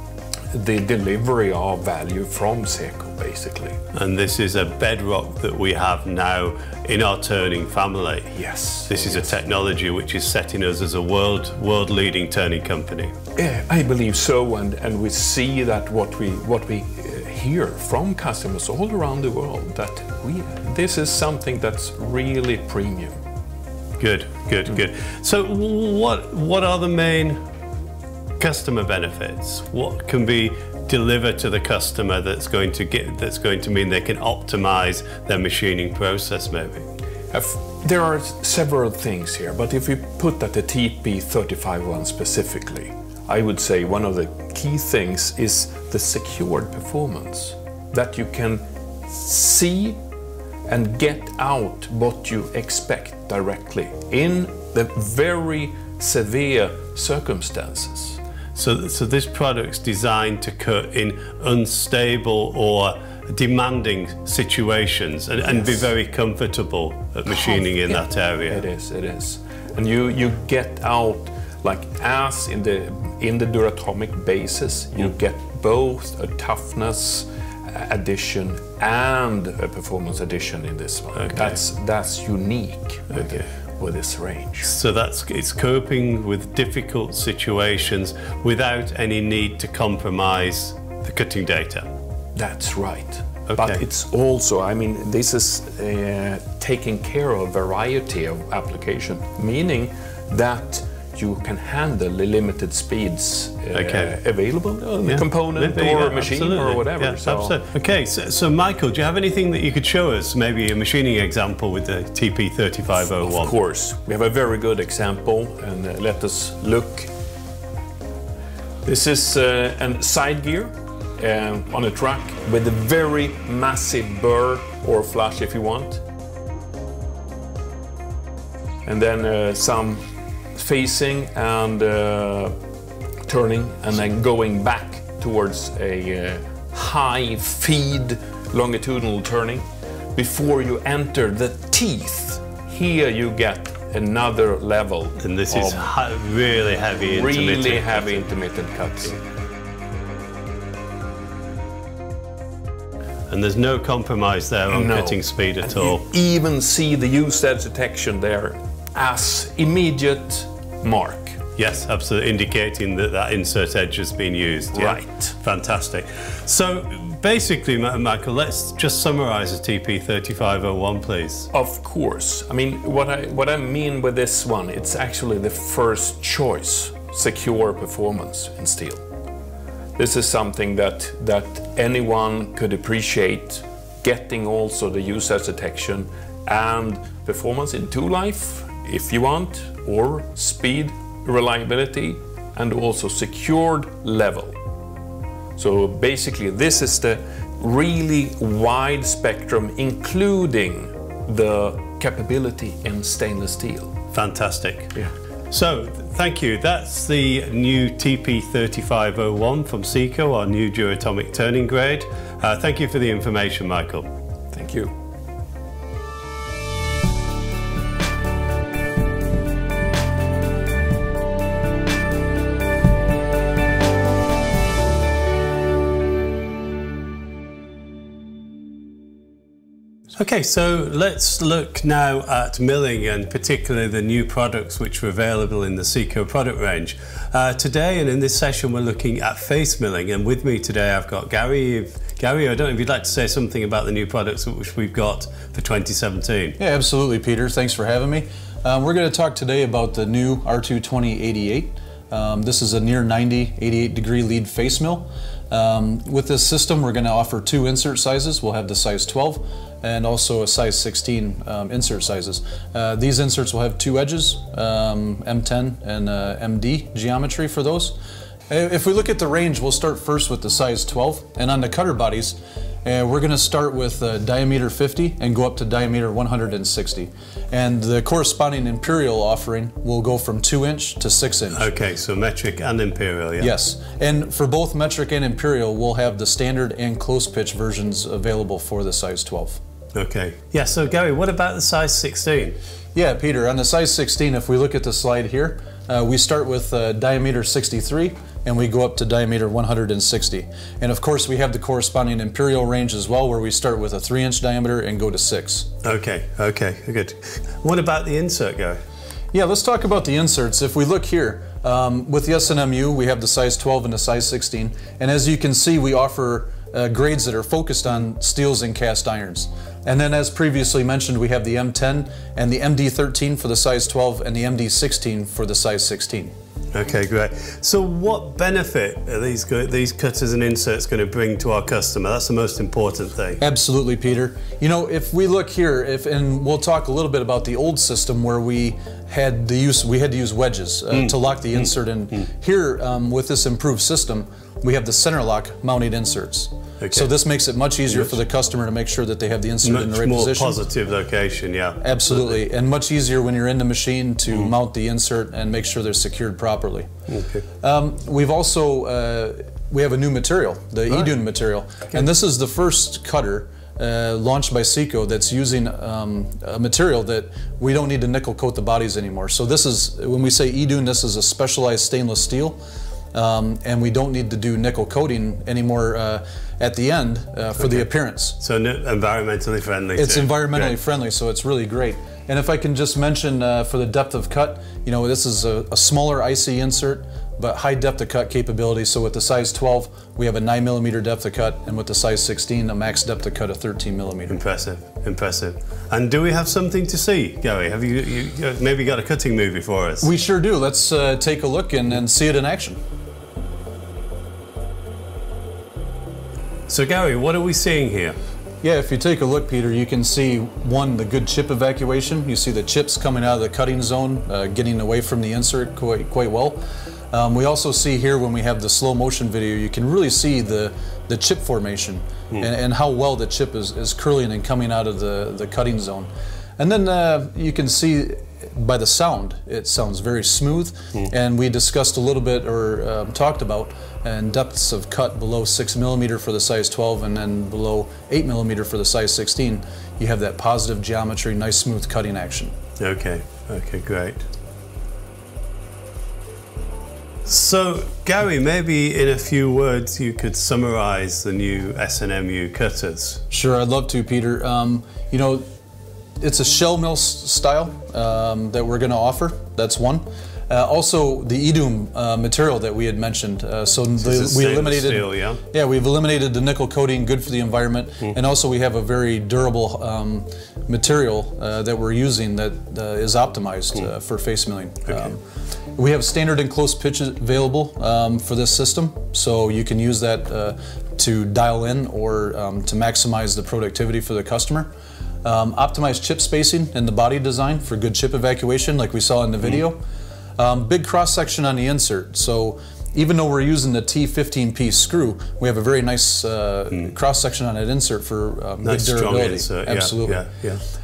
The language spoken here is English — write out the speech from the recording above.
the delivery of value from Seco, basically. And this is a bedrock that we have now in our turning family. Yes. This is a technology which is setting us as a world world leading turning company. Yeah, I believe so, and, and we see that what we what we uh, hear from customers all around the world that we this is something that's really premium. Good, good, good. So what what are the main customer benefits? What can be delivered to the customer that's going to get that's going to mean they can optimize their machining process maybe? Uh, there are several things here, but if we put that the TP351 specifically, I would say one of the key things is the secured performance. That you can see and get out what you expect directly in the very severe circumstances. So, so this product's designed to cut in unstable or demanding situations and, and be very comfortable at machining in that area. It is, it is. And you, you get out like as in the in the Duratomic basis, you get both a toughness uh, addition and a performance addition in this one. Okay. That's that's unique Okay. With this range. So that's it's coping with difficult situations without any need to compromise the cutting data. That's right. Okay. But it's also, I mean, this is uh, taking care of a variety of application, meaning that you can handle the limited speeds uh, Okay. available on the Yeah, component maybe, or machine absolutely. or whatever. Yeah, so, absolutely. Okay, so, so Michael, do you have anything that you could show us? Maybe a machining example with the TP3501. of course, we have a very good example, and uh, let us look. This is uh, a side gear um, on a truck with a very massive burr or flush, if you want. and then uh, some facing and uh, turning and then going back towards a uh, high feed longitudinal turning before you enter the teeth here you get another level And this is really heavy, intermittent. really heavy intermittent cuts And there's no compromise there on No. cutting speed at And all. You even see the use edge detection there as immediate mark. Yes, absolutely, indicating that that insert edge has been used. yeah. Right. Fantastic. So basically, Michael, let's just summarize the TP3501, please. Of course. I mean, what I what I mean with this one, it's actually the first choice, secure performance in steel. This is something that that anyone could appreciate. Getting also the use edge detection and performance in two life, if you want, or speed, reliability, and also secured level. So basically, this is the really wide spectrum, including the capability in stainless steel. Fantastic. Yeah. So, thank you. That's the new TP3501 from Seco, our new Duratomic turning grade. Uh, thank you for the information, Michael. Thank you. Okay, so let's look now at milling and particularly the new products which are available in the Seco product range. Uh, today and in this session we're looking at face milling and with me today I've got Gary. Gary, I don't know if you'd like to say something about the new products which we've got for 2017. Yeah, absolutely, Peter. Thanks for having me. Um, we're going to talk today about the new R22088. Um, this is a near 90, 88 degree lead face mill. Um, with this system, we're going to offer two insert sizes. We'll have the size 12 and also a size 16 um, insert sizes. Uh, these inserts will have two edges, um, M10 and uh, MD geometry for those. If we look at the range, we'll start first with the size 12, and on the cutter bodies, And we're going to start with uh, diameter 50 and go up to diameter 160. And the corresponding imperial offering will go from 2 inch to 6 inch. Okay, so metric and imperial, yeah. Yes, and for both metric and imperial, we'll have the standard and close pitch versions available for the size 12. Okay. Yeah, so Gary, what about the size 16? Yeah, Peter, on the size 16, if we look at the slide here, uh, we start with uh, diameter 63 and we go up to diameter 160. And of course, we have the corresponding imperial range as well, where we start with a 3 inch diameter and go to 6. Okay, okay, good. What about the insert, Gary? Yeah, let's talk about the inserts. If we look here, um, with the SNMU, we have the size 12 and the size 16. And as you can see, we offer uh, grades that are focused on steels and cast irons. And then as previously mentioned, we have the M10 and the MD13 for the size 12 and the MD16 for the size 16. Okay, great. So what benefit are these, these cutters and inserts going to bring to our customer? That's the most important thing. Absolutely, Peter. You know, if we look here, if and we'll talk a little bit about the old system where we had the use, we had to use wedges uh, mm. to lock the insert in. Mm. Here, um, with this improved system, we have the center lock mounted inserts. Okay. So this makes it much easier much, for the customer to make sure that they have the insert in the right more position. positive location, yeah. Absolutely, and much easier when you're in the machine to mm. mount the insert and make sure they're secured properly. Okay. Um, we've also uh, we have a new material, the right. EDUN material, okay. and this is the first cutter. Uh, launched by SECO that's using um, a material that we don't need to nickel coat the bodies anymore. So this is, when we say EDUN, this is a specialized stainless steel um, and we don't need to do nickel coating anymore uh, at the end uh, for okay. the appearance. So environmentally friendly. It's too. environmentally great. friendly, so it's really great. And if I can just mention uh, for the depth of cut, you know, this is a, a, smaller IC insert, but high depth of cut capability. So with the size 12, we have a 9 millimeter depth of cut, and with the size 16, a max depth of cut of 13 millimeter. Impressive, impressive. And do we have something to see, Gary? Have you, you maybe got a cutting movie for us? We sure do. Let's uh, take a look and, and see it in action. So Gary, what are we seeing here? Yeah, if you take a look, Peter, you can see one, the good chip evacuation. You see the chips coming out of the cutting zone, uh, getting away from the insert quite, quite well. Um, we also see here when we have the slow motion video, you can really see the, the chip formation mm. and, and, how well the chip is, is curling and coming out of the, the cutting zone. And then uh, you can see by the sound, it sounds very smooth. Mm. And we discussed a little bit or um, talked about and depths of cut below 6 millimeter for the size 12 and then below 8 millimeter for the size 16, you have that positive geometry, nice smooth cutting action. Okay, okay, great. So, Gary, maybe in a few words you could summarize the new SNMU cutters. Sure, I'd love to, Peter. Um, you know, it's a shell mill style um, that we're going to offer. That's one. Uh, also, the EDUM uh, material that we had mentioned. Uh, so the, we eliminated, steel, yeah? yeah, we've eliminated the nickel coating, good for the environment, mm. and also we have a very durable um, material uh, that we're using that uh, is optimized mm. for face milling. Okay. Um, we have standard and close pitch available um, for this system, so you can use that to dial in or um, to maximize the productivity for the customer. Um, optimized chip spacing and the body design for good chip evacuation, like we saw in the mm. video. Um, big cross section on the insert. So even though we're using the T15 piece screw, we have a very nice uh, mm. cross section on that insert for um, nice good durability. Insert. Absolutely. Yeah, yeah, yeah.